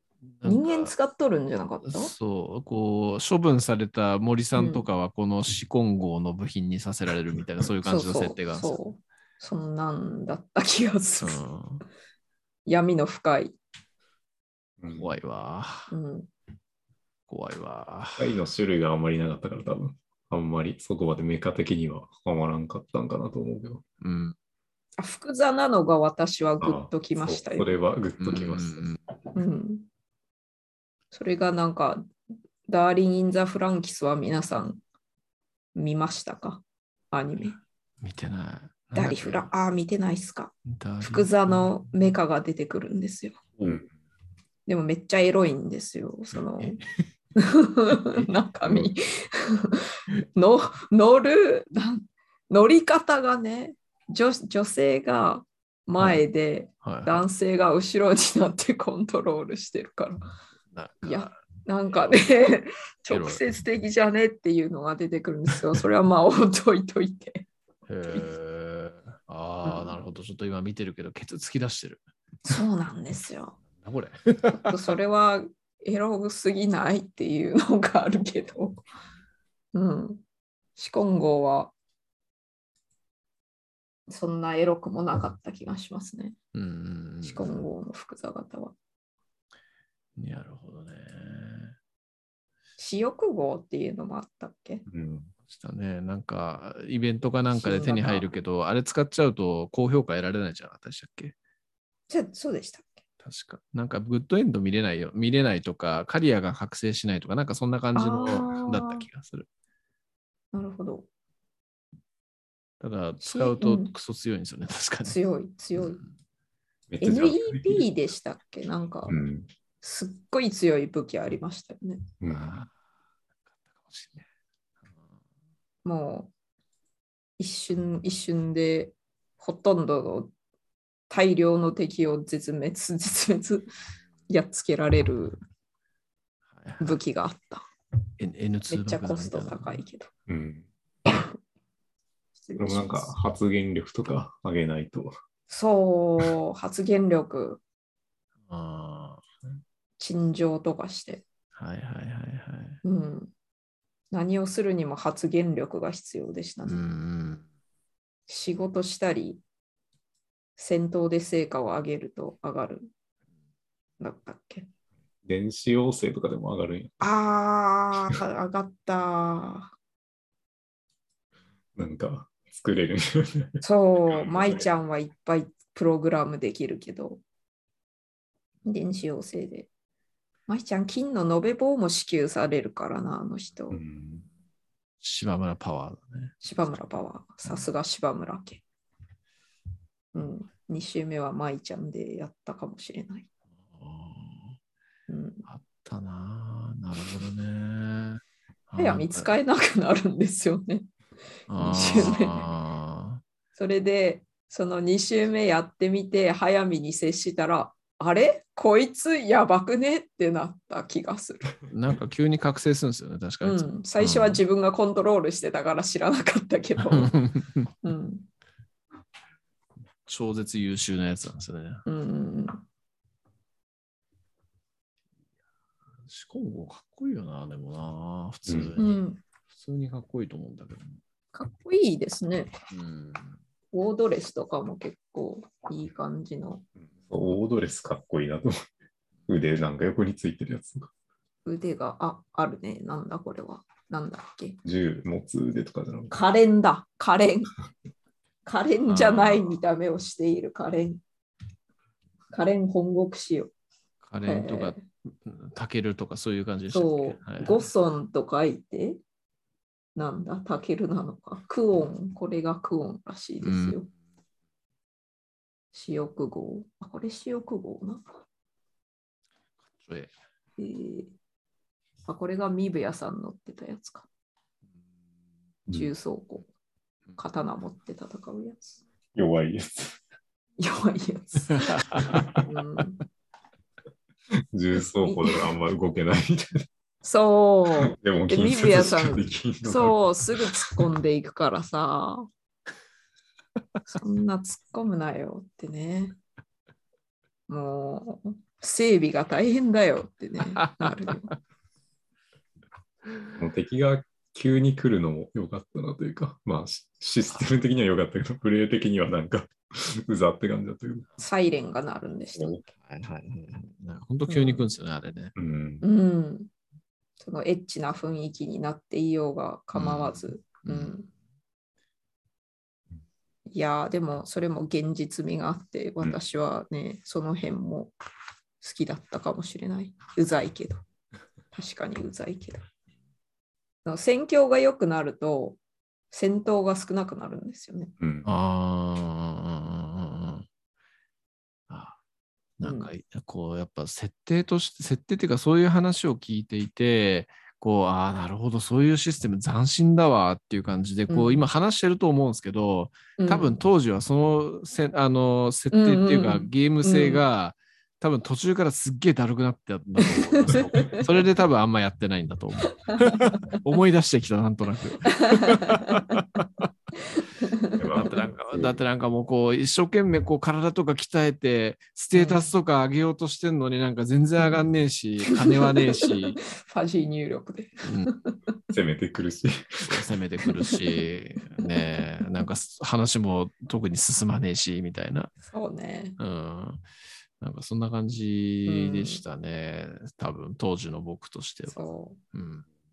人間つ使っとるんじゃなかったそう、こう、処分された森さんとかは、このシコン号の部品にさせられるみたいな、そういう感じの設定があるんですそうよ。そう。そんなんだった気がする。うん闇の深いうん怖いわ。うん。怖いわ。貝の種類があんまりなかったから多分、あんまりそこまでメカ的にははまらんかったんかなと思うけど。うん。あ複座なのが私はグッときましたそうそよ。れはグッときましうんうんうんうん。それがなんか、ダーリン・イン・ザ・フランキスは皆さん見ましたかアニメ。見てない。ダリフラ、ああ、見てないっすか。ダリフ福座のメカが出てくるんですよ。た。うん。でもめっちゃエロいんですよ。そのえ 中身 の乗るなん乗り方がね女、女性が前ではい男性が後ろになってコントロールしてるから。なんかいやなんかね、エロい 直接的じゃねっていうのが出てくるんですよ。それは まあ置いといて。へーあうあ、んなるほど。ちょっと今見てるけど、ケツ突き出してる。そうなんですよ。なんだこれ。それはエロすぎないっていうのがあるけど、 うん、シコン号はそんなエロくもなかった気がしますね。うんうんうん。シコン号の福座型は。なるほどね。私欲号っていうのもあったっけうん。したね。なんか、イベントかなんかで手に入るけど、あれ使っちゃうと高評価得られないじゃなかったでしたっけじゃあそうでしたっけ確か。なんか、グッドエンド見れないよ。見れないとか、カリアが覚醒しないとか、なんかそんな感じあのーだった気がする。なるほど。ただ、使うとうんクソ強いんですよね、確かに。強い強 い。めっちゃ邪悪 NEP でしたっけなんかうん。すっごい強い武器ありましたよね。あーうんなかったかもしれないもう一瞬一瞬でほとんどの大量の敵を絶滅 絶滅やっつけられるはいはい武器があった。 N- N2 めっちゃコスト爆弾みた高いいな。けど。うん。失で礼もしなんまかす発言力とか上げないと。そう、発言力、あ陳情とかして、あ、はいはいはいはい。うん。何をするにも発言力が必要でしたうんね。うん。仕事したり、戦闘で成果を上げると上がる。だったっけ電子要請とかでも上がるんや。あ あ、上がった。なんか作れる。そう、舞ちゃんはいっぱいプログラムできるけど、電子要請で。舞ちゃん、金の延べ棒も支給されるからな、あの人う。ん。島村パワーだね。柴村パワー、さすが柴村家。うん、2週目は舞ちゃんでやったかもしれない。あうん、ーあったなあ。なるほ どね。早見使えなくなるんですよね。あ20年あそれで、その2週目やってみて、早見に接したら、あれこいつやばくねってなった気がする。ー。なんか急に覚醒するんですよね、確かうに。ん、最初は自分がコントロールしてたから知らなかった けど、うん 超絶優秀なやつなんですよね。うんうん、シコンゴかっこいいよな、でもな。普通に、ううん普通にかっこいいと思うんだけど。かっこいいですね。うん。オードレスとかも結構いい感じのそうオードレスかっこいいなと思う。腕なんか横についてるやつとか。腕がああるね。なんだこれは。なんだっけ。銃持つ腕とかじゃなくて。可憐だ。可憐。可憐じゃない見た目をしている可憐。可憐本国師よ。カレンとかえ、タケルとかそういう感じでしたっけそう、はいゴソンと書いて、なんだ、タケルなのか。クオン、これがクオンらしいですよ。四翼号。あ、これ四翼号な。それえーあ、これがミブヤさん乗ってたやつか。重装甲。刀持って戦うやつ。弱いやつ。 弱いや つ。うん、重装歩ではあんま動けないみたいそう。な。でも、で近接ミブヤさんしかできのかそう、すぐ突っ込んでいくからさ。そんな突っ込むなよってね。もう、整備が大変だよってね。なるよもう敵が急に来るのも良かったなというか、まあ、シシステム的には良かったけど、プレイ的にはなんか、 うざって感じだったけど。サイレンが鳴るんでした。はいはいはいはい。本当急に来るんですよね、あれね。うん。うん。そのエッチな雰囲気になっていようが構わず。うん。いやー、でもそれも現実味があって、ん私はね、その辺も好きだったかもしれない。うざいけど。確かにうざいけど。その戦況が良くなると、戦闘が少なくなるんですよね。うん。あーあ、なんか、こう、やっぱ設定として、設定っていうか、そういう話を聞いていて、こう、ああ、なるほど、そういうシステム斬新だわっていう感じで、こうう、ん今話してると思うんですけど、うん 多分当時はそのせ、あの、設定っていううんかう、んゲーム性が、多分途中からすっげえだるくなってたんだと思うんですよ それで多分あんまやってないんだと思う。思い出してきた、なんとなく。まだあってなんか、だってなんかもうこう、一生懸命こう体とか鍛えて、ステータスとか上げようとしてんのになんか全然上がんねえし、金はねえ し、ファジー入力で。うん、攻めてくるし。攻めてくるし、ねえ、なんかす話も特に進まねえし、みたいな。そうね。うん。なんかそんな感じでしたね。多分、当時の僕としては。そう。うん。